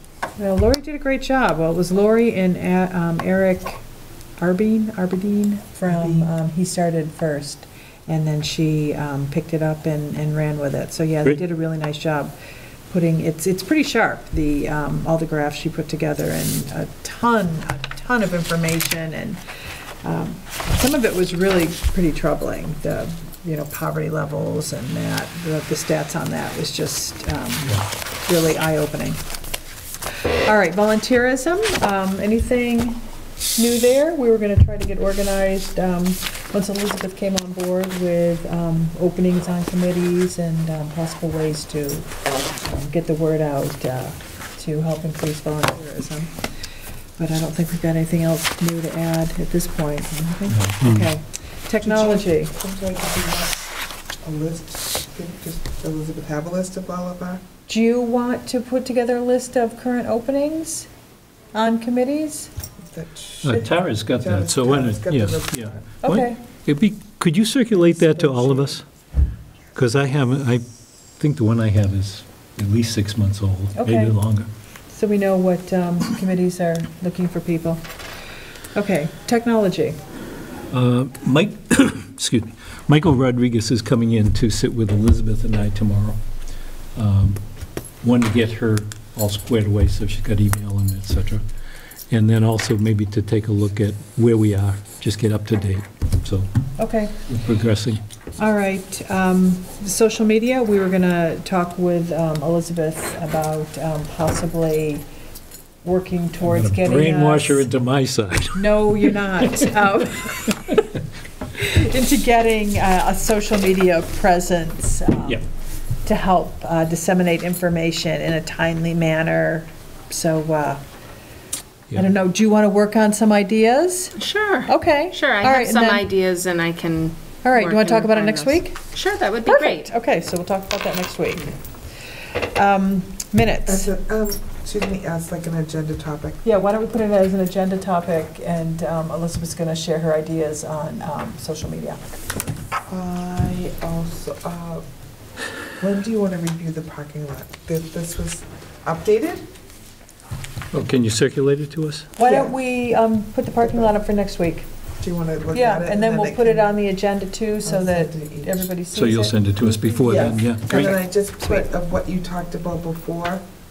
Well, Lori did a great job. Well, it was Lori and uh, um, Eric Arbeen, Arbedeen from, um, he started first, and then she um, picked it up and and ran with it. So, yeah, they Great. did a really nice job putting, it's, it's pretty sharp, the, um, all the graphs she put together, and a ton, a ton of information, and um, some of it was really pretty troubling, the, you know, poverty levels and that, the the stats on that was just um, really eye-opening. All right, volunteerism, um, anything new there? We were gonna try to get organized, um, once Elizabeth came on board with, um, openings on committees and, um, possible ways to, um, get the word out, uh, to help increase volunteerism. But I don't think we've got anything else new to add at this point, okay? Okay, technology, I'm sorry, did you want A list, did does Elizabeth have a list of all of our? do you want to put together a list of current openings on committees? that Uh, should- Tara's got that, so why Tara's not, got the yes, report. yeah. Why- Okay, It'd be, could you circulate that to all of us? Because I haven't, I think the one I have is at least six months old, Okay. maybe longer. So we know what um, committees are looking for people. Okay, technology. Uh, Mike, excuse me, Michael Rodriguez is coming in to sit with Elizabeth and I tomorrow. Um, One, to get her all squared away, so she's got email and et cetera. And then also maybe to take a look at where we are, just get up to date. So Okay, we're progressing. all right. um, Social media, we were going to talk with um, Elizabeth about um, possibly working towards I'm gonna getting Brainwash her us. into my side. No, you're not. Um, Into getting uh, a social media presence. um, Yep. To help uh, disseminate information in a timely manner. So, uh, I don't know, do you want to work on some ideas? Sure. Okay. Sure, I All right, have and some then- ideas and I can. All right, you work want to talk and about it refine next those. week? Sure, that would be Perfect. great. Okay, so we'll talk about that next week. Um, Minutes. As a, um, excuse me, as like an agenda topic. Yeah, why don't we put it as an agenda topic, and um, Elizabeth's going to share her ideas on um, social media. I also, uh, when do you want to review the parking lot? This, this was updated? Oh, Can you circulate it to us? Why don't we um, put the parking lot up for next week? Do you want to look at it? Yeah, and then we'll I put it can- on the agenda too, so I'll that send it each. everybody sees it. So you'll send it to us before then, yeah. And then Great. I just put of what you talked about before